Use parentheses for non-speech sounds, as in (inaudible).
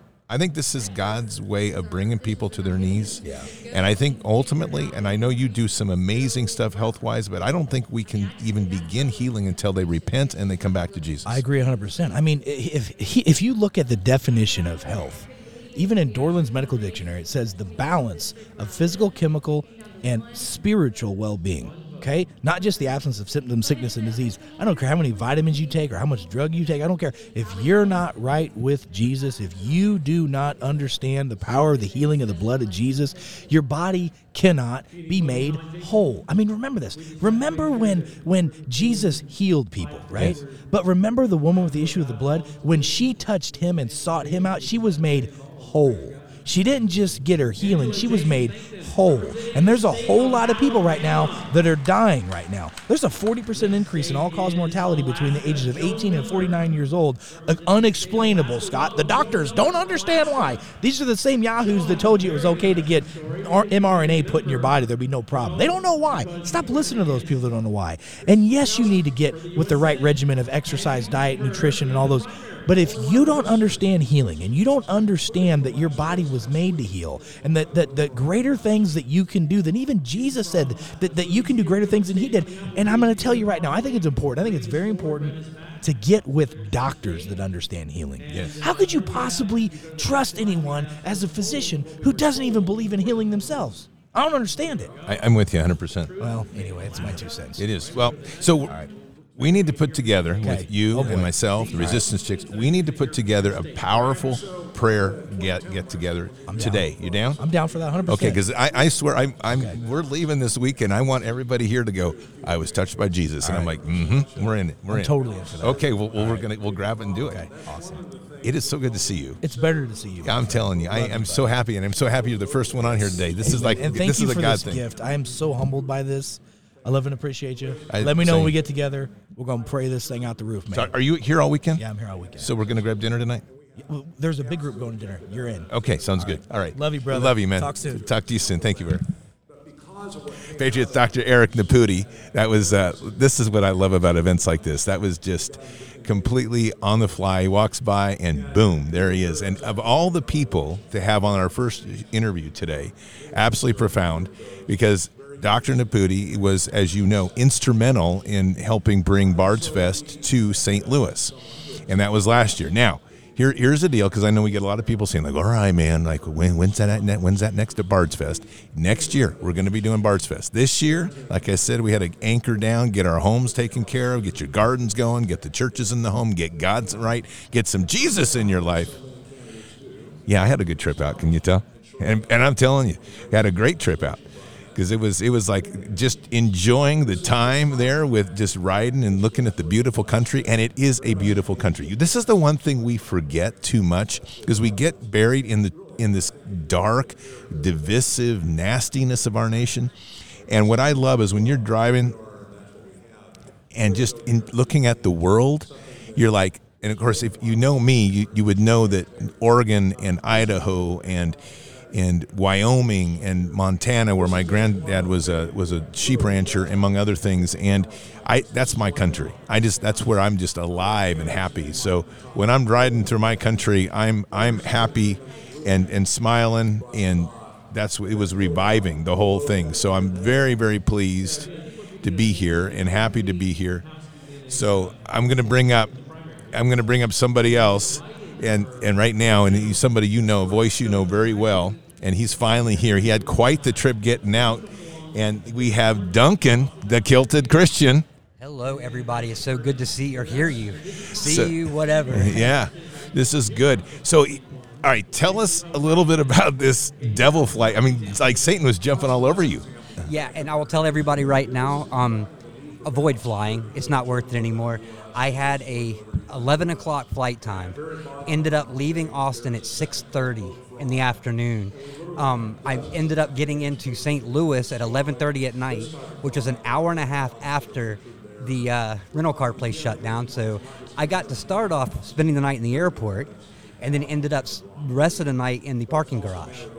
I think this is God's way of bringing people to their knees. Yeah. And I think ultimately, and I know you do some amazing stuff health wise, but I don't think we can even begin healing until they repent and they come back to Jesus. I agree 100%. I mean, if if you look at the definition of health, even in Dorland's medical dictionary, it says the balance of physical, chemical, and spiritual well-being. Okay, not just the absence of symptoms, sickness, and disease. I don't care how many vitamins you take or how much drug you take. I don't care if you're not right with Jesus. If you do not understand the power of the healing of the blood of Jesus, your body cannot be made whole. I mean, remember this. Remember when when Jesus healed people, right? But remember the woman with the issue of the blood when she touched him and sought him out, she was made whole. She didn't just get her healing, she was made whole. And there's a whole lot of people right now that are dying right now. There's a 40% increase in all cause mortality between the ages of 18 and 49 years old. Uh, Unexplainable, Scott. The doctors don't understand why. These are the same yahoos that told you it was okay to get mRNA put in your body, there'd be no problem. They don't know why. Stop listening to those people that don't know why. And yes, you need to get with the right regimen of exercise, diet, nutrition, and all those. But if you don't understand healing and you don't understand that your body was made to heal and that, that, that greater things that you can do than even Jesus said that, that you can do greater things than he did. And I'm going to tell you right now, I think it's important. I think it's very important to get with doctors that understand healing. Yes. How could you possibly trust anyone as a physician who doesn't even believe in healing themselves? I don't understand it. I, I'm with you 100%. Well, anyway, it's my two cents. It is. Well, so we need to put together Okay. with you Oh, and myself, the Resistance Chicks. We need to put together a powerful prayer get get together today. You down? I'm down for that 100. Okay, because I, I swear I'm, I'm we're leaving this weekend. I want everybody here to go. I was touched by Jesus, and I'm like, mm-hmm, we're in it. We're I'm in. it." totally in. Okay, well, well we're gonna we'll grab it and do it. Awesome. It is so good to see you. It's better to see you. I'm telling you, I, I'm so happy, and I'm so happy you're the first one on here today. This is like and thank this you is a for God this thing. gift. I am so humbled by this. I love and appreciate you. I- Let me know same. when we get together. We're gonna pray this thing out the roof, man. So are you here all weekend? yeah, I'm here all weekend. So we're gonna grab dinner tonight. Well, There's a big group going to dinner. You're in. Okay, sounds good. All right. Love you, brother. Love you, man. Talk soon. Talk to you soon. Thank you, Eric. Patriots Dr. Eric Nepute. That was uh, this is what I love about events like this. That was just completely on the fly. He walks by and boom, there he is. And of all the people to have on our first interview today, absolutely profound because Dr. Nepute was, as you know, instrumental in helping bring Bards Fest to St. Louis. And that was last year. Now, here, here's the deal, because I know we get a lot of people saying like, "All right, man, like when, when's that? At, when's that next at Bards Fest?" Next year, we're going to be doing Bards Fest. This year, like I said, we had to anchor down, get our homes taken care of, get your gardens going, get the churches in the home, get God's right, get some Jesus in your life. Yeah, I had a good trip out. Can you tell? And, and I'm telling you, had a great trip out because it was it was like just enjoying the time there with just riding and looking at the beautiful country. And it is a beautiful country. This is the one thing we forget too much because we get buried in the in this dark, divisive nastiness of our nation. And what I love is when you're driving and just in looking at the world, you're like, and of course, if you know me, you, you would know that Oregon and Idaho and and Wyoming and Montana, where my granddad was a was a sheep rancher, among other things, and I that's my country. I just that's where I'm just alive and happy. So when I'm riding through my country, I'm I'm happy and and smiling, and that's it was reviving the whole thing. So I'm very very pleased to be here and happy to be here. So I'm going to bring up I'm going to bring up somebody else, and and right now, and he's somebody you know, a voice you know very well, and he's finally here. He had quite the trip getting out, and we have Duncan, the kilted Christian. Hello, everybody. It's so good to see or hear you. See So- you, whatever. (laughs) Yeah, this is good. So. All right, tell us a little bit about this devil flight. I mean, it's like Satan was jumping all over you. Yeah, and I will tell everybody right now, um, avoid flying. It's not worth it anymore. I had a 11 o'clock flight time. Ended up leaving Austin at 6:30 in the afternoon. Um, I ended up getting into St. Louis at 11:30 at night, which was an hour and a half after the uh, rental car place shut down. So I got to start off spending the night in the airport, and then ended up rest of the night in the parking garage.